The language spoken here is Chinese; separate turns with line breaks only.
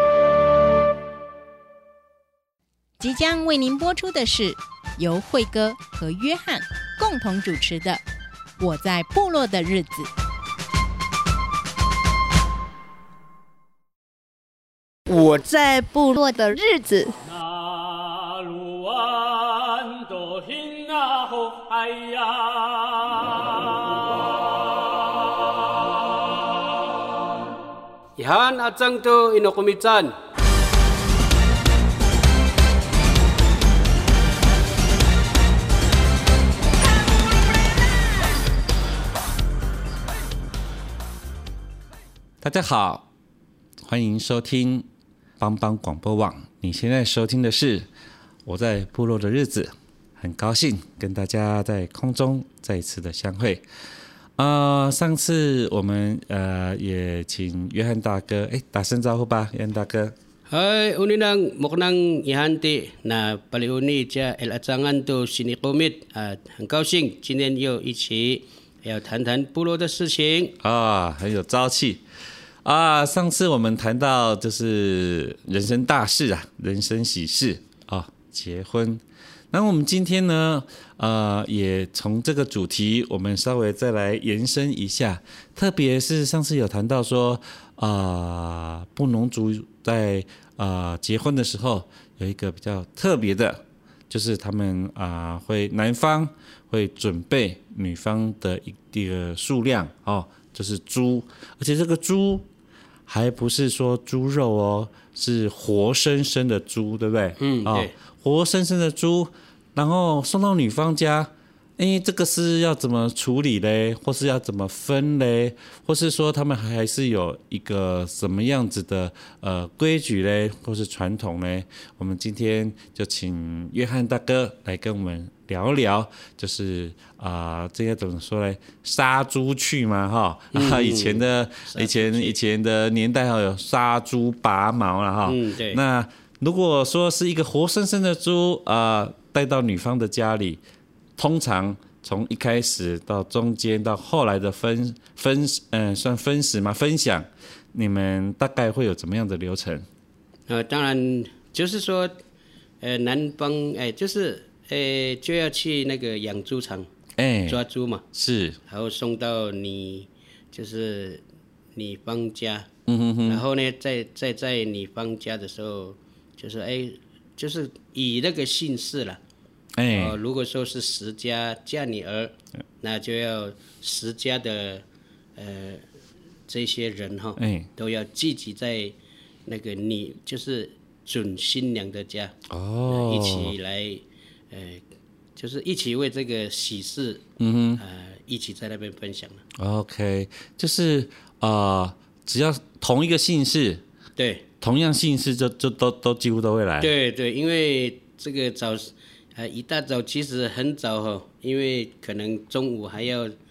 即将为您播出的是由慧哥和约翰共同主持的《我在部落的日子》。
我在部落的日子，
那鲁安多hin 那吼哎呀。
Ihan atsang tu inokumitsan.
大家好，欢迎收听帮帮广播网。你现在收听的是《我在部落的日子》，很高兴跟大家在空中再一次的相会。呃，上次我们呃也请约翰大哥，哎，打声招呼吧，约翰大哥。
Hai uninang muknang ihanti na paliuni cha el atsangan tu sinikumit at hangkao sing jinen yo ichi 要谈谈部落的事情。
啊，很有朝气啊！上次我们谈到就是人生大事啊，人生喜事啊，结婚。那我们今天呢，呃，也从这个主题，我们稍微再来延伸一下，特别是上次有谈到说，啊、布农族在啊结婚的时候有一个比较特别的，就是他们啊、会男方会准备女方的一一个数量哦，就是猪，而且这个猪还不是说猪肉哦，是活生生的猪，对不对？
嗯
哦
对，
活生生的猪，然后送到女方家。诶，这个是要怎么处理嘞？或是要怎么分嘞？或是说他们还是有一个什么样子的呃规矩嘞，或是传统嘞？我们今天就请约翰大哥来跟我们聊一聊，就是啊、这个怎么说嘞？杀猪去嘛，哈、
嗯
啊， 以前的以前以前的年代哈，有杀猪拔毛了哈。
嗯对
那如果说是一个活生生的猪啊、带到女方的家里，通常从一开始到中间到后来的分分嗯、算分食嘛分享，你们大概会有怎么样的流程？
呃，当然就是说，呃，南方哎、就是哎、就要去那个养猪场
哎、
抓猪嘛，
是
然后送到你就是你方家，
嗯哼哼，
然后呢，在在在你方家的时候，就是哎、就是以那个姓氏了。
哎、
哦，如果说是十家嫁女儿，那就要十家的呃这些人哈、
哎
都要聚集在那个你就是准新娘的家，
哦，
一起来呃就是一起为这个喜事，
嗯
呃一起在那边分享了。
哼，OK，就是啊、呃只要同一个姓氏，
对
同样姓氏就就都都几乎都会来。
对对，因为这个早呃一大早其实很早哈、因为可能中午还要